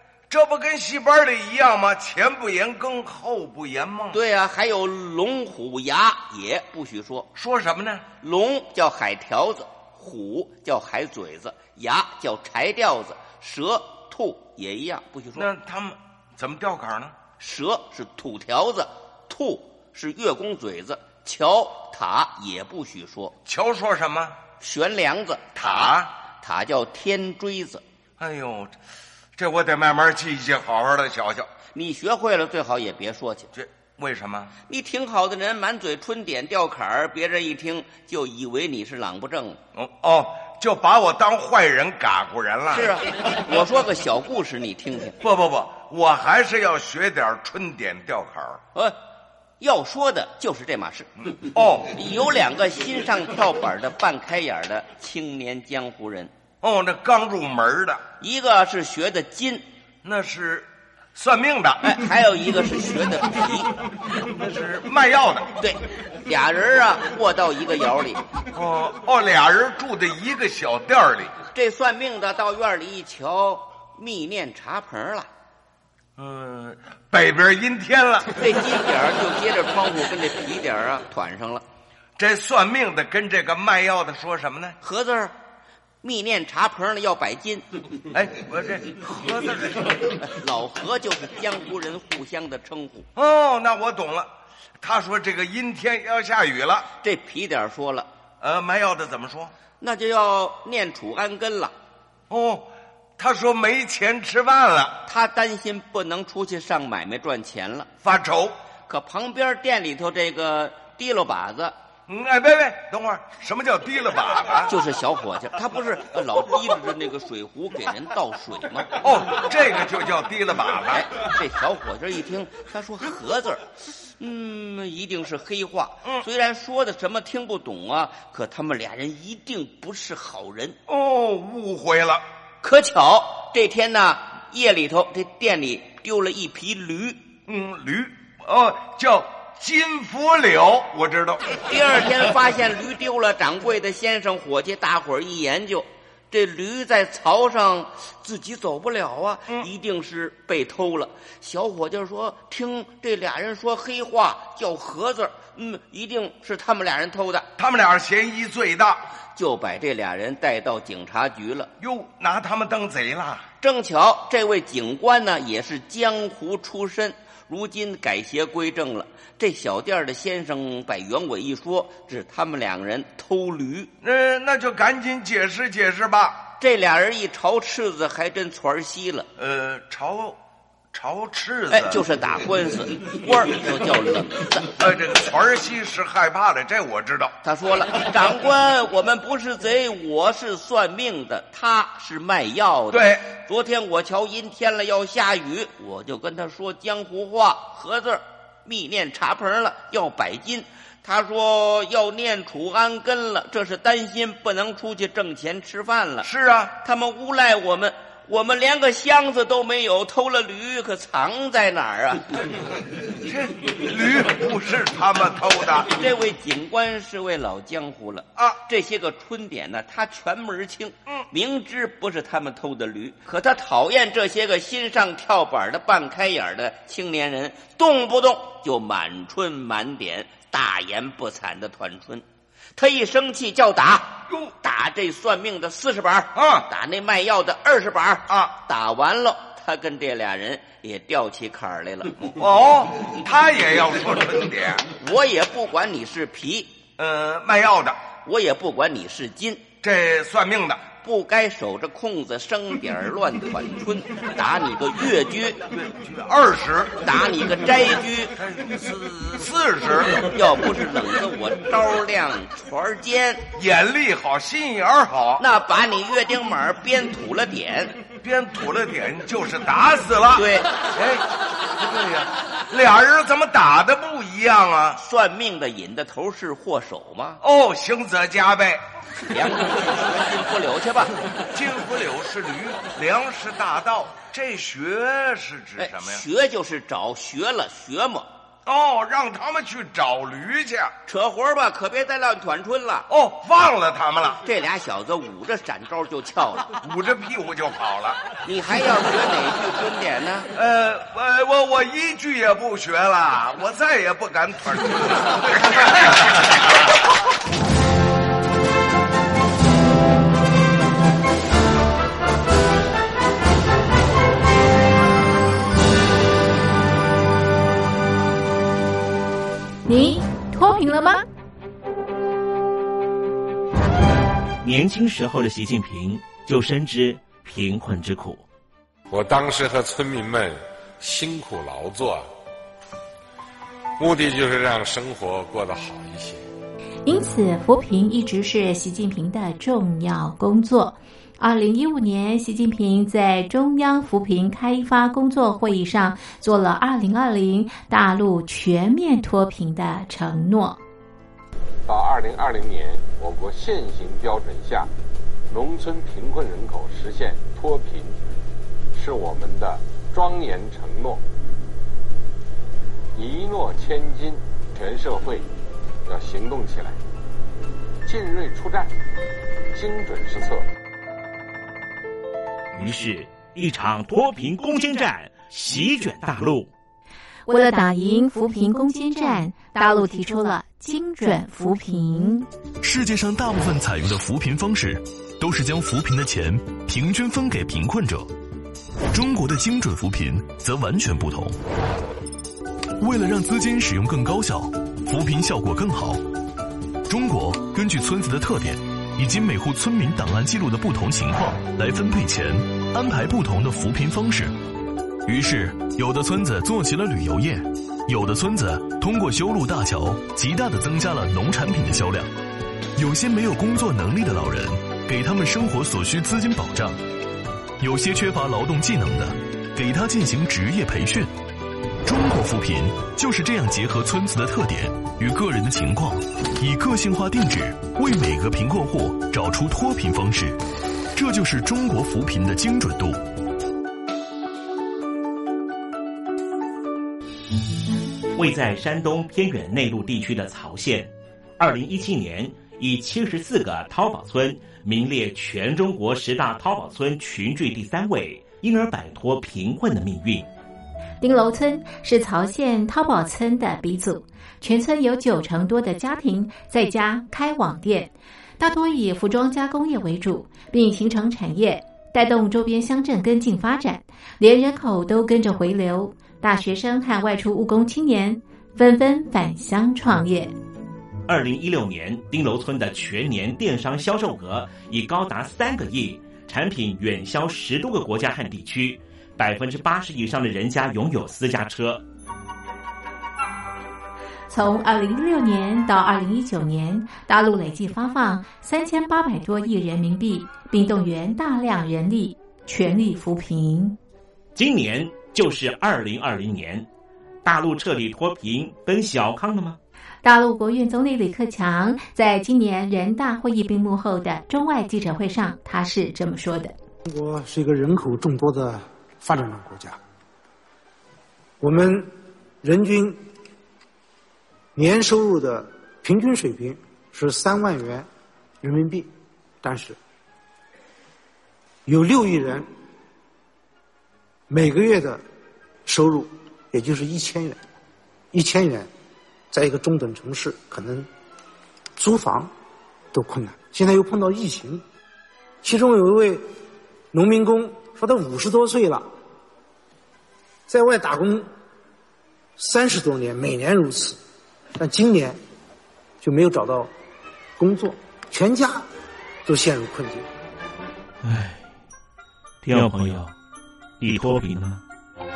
这不跟戏班里一样吗？前不言耕，后不言梦。对啊，还有龙虎牙也不许说，说什么呢？龙叫海条子。虎叫海嘴子，牙叫柴吊子，蛇兔也一样，不许说。那他们怎么吊坎呢？蛇是土条子，兔是月宫嘴子，桥塔也不许说。桥说什么？悬梁子。塔塔叫天锥子。哎呦，这我得慢慢记记，好好的瞧瞧。你学会了最好也别说去。这。为什么？你挺好的人，满嘴春点吊坎儿，别人一听就以为你是朗不正。哦哦，就把我当坏人、嘎咕人了。是啊，我说个小故事你听听。不不不，我还是要学点春点吊坎儿。呃、哎，要说的就是这码事。哦，有两个新上跳板的半开眼儿的青年江湖人。哦，那刚入门的，一个是学的筋，那是算命的； 哎，还有一个是学的皮，那是卖药的。对，俩人啊卧到一个窑里。哦哦，俩人住在一个小店里。这算命的到院里一瞧，密念茶棚了。嗯，北边阴天了，这金点儿就接着窗户跟这皮点儿啊团上了。这算命的跟这个卖药的说什么呢？合字儿，密念茶棚里要百金。 哎，我这合字儿，老何就是江湖人互相的称呼。哦，那我懂了。他说这个阴天要下雨了，这皮点儿说了，呃，卖药的怎么说？那就要念楚安根了。哦，他说没钱吃饭了，他担心不能出去上买卖赚钱了，发愁。可旁边店里头这个提溜把子嗯，哎，别别，等会儿，什么叫提了粑粑？就是小伙计，他不是呃老提着着那个水壶给人倒水吗？哦，这个就叫提了粑哎粑。，这小伙计一听，他说“盒”字儿，嗯，一定是黑话。嗯虽然说的什么听不懂啊，可他们俩人一定不是好人。哦，误会了。可巧这天呢，夜里头这店里丢了一匹驴。嗯，驴哦，叫金福柳，我知道。 第二天发现驴丢了，掌柜的先生伙计大伙儿一研究，这驴在槽上自己走不了啊，一定是被偷了。小伙计说：“听这俩人说黑话，叫盒子，嗯，一定是他们俩人偷的。他们俩嫌疑最大，”就把这俩人带到警察局了。哟，拿他们当贼了。正巧这位警官呢，也是江湖出身，如今改邪归正了。这小店儿的先生把原委一说，指他们两个人偷驴。那、那就赶紧解释解释吧。这俩人一朝翅子，还真窜儿稀了。呃，朝朝赤子，哎，就是打官 司，官儿就叫冷子。呃，这个儿西是害怕的，这我知道。他说了：“长官，我们不是贼，我是算命的，他是卖药的。对，昨天我瞧阴天了，要下雨，我就跟他说江湖话，合字儿密念茶盆了，要百金。他说要念楚安根了，这是担心不能出去挣钱吃饭了。是啊，他们诬赖我们，我们连个箱子都没有，偷了驴可藏在哪 儿啊？这驴不是他们偷的。这位警官是位老江湖了啊这些个春点呢，他全门清。嗯明知不是他们偷的驴，可他讨厌这些个新上跳板的半开眼儿的青年人，动不动就满春满点、大言不惭的团春。他一生气叫打哟，打这算命的四十板儿啊打那卖药的二十板儿啊，打完了，他跟这俩人也掉起坎儿来了。哦，他也要说春点。我也不管你是皮，呃，卖药的，我也不管你是金，这算命的，不该守着空子生点儿乱窜春，打你个越居，二十，打你个斋居，四四十，要不是冷得我招亮船儿尖，眼力好，心眼儿好，那把你月丁满儿鞭吐了点。边吐了点就是打死了。对哎，不对呀、俩人怎么打的不一样啊？算命的引的头是祸首吗？哦，刑责加倍。梁子学金不留去吧。金虎柳是驴，梁是大道，这学是指哎什么呀？学就是找，学了学嘛，哦，让他们去找驴去。扯活儿吧，可别再乱团春了。哦，忘了他们了，这俩小子捂着闪招就翘了。捂着屁股就跑了。你还要学哪句春点呢？呃，我我我一句也不学了，我再也不敢腿 您脱贫了吗？年轻时候的习近平就深知贫困之苦，我当时和村民们辛苦劳作，目的就是让生活过得好一些。因此，扶贫一直是习近平的重要工作。二零一五年，习近平在中央扶贫开发工作会议上做了二零二零大陆全面脱贫的承诺。到二零二零年，我国现行标准下，农村贫困人口实现脱贫，是我们的庄严承诺。一诺千金，全社会要行动起来，进锐出战，精准施策。于是，一场脱贫攻坚战席卷大陆。为了打赢扶贫攻坚战，大陆提出了精准扶贫。世界上大部分采用的扶贫方式，都是将扶贫的钱平均分给贫困者。中国的精准扶贫则完全不同。为了让资金使用更高效，扶贫效果更好，中国根据村子的特点。以及每户村民档案记录的不同情况来分配钱，安排不同的扶贫方式。于是，有的村子做起了旅游业，有的村子通过修路大桥，极大的增加了农产品的销量。有些没有工作能力的老人，给他们生活所需资金保障；有些缺乏劳动技能的，给他进行职业培训。中国扶贫就是这样结合村子的特点与个人的情况，以个性化定制为每个贫困户找出脱贫方式，这就是中国扶贫的精准度。位在山东偏远内陆地区的曹县，二零一七年以七十四个淘宝村名列全中国十大淘宝村群聚第三位，因而摆脱贫困的命运。丁楼村是曹县淘宝村的鼻祖，全村有九成多的家庭在家开网店，大多以服装加工业为主，并形成产业，带动周边乡镇跟进发展，连人口都跟着回流，大学生和外出务工青年纷纷返乡创业。二零一六年，丁楼村的全年电商销售额已高达三个亿，产品远销十多个国家和地区。百分之八十以上的人家拥有私家车。从二零一六年到二零一九年，大陆累计发放三千八百多亿人民币，并动员大量人力，全力扶贫。今年就是二零二零年，大陆彻底脱贫奔小康了吗？大陆国务院总理李克强在今年人大会议闭幕后的中外记者会上，他是这么说的：“中国是一个人口众多的。”发展中国家，我们人均年收入的平均水平是三万元人民币，但是有六亿人每个月的收入也就是一千元，一千元在一个中等城市可能租房都困难，现在又碰到疫情，其中有一位农民工。说他五十多岁了，在外打工三十多年，每年如此，但今年就没有找到工作，全家都陷入困境。唉，听众朋友，你脱贫了吗？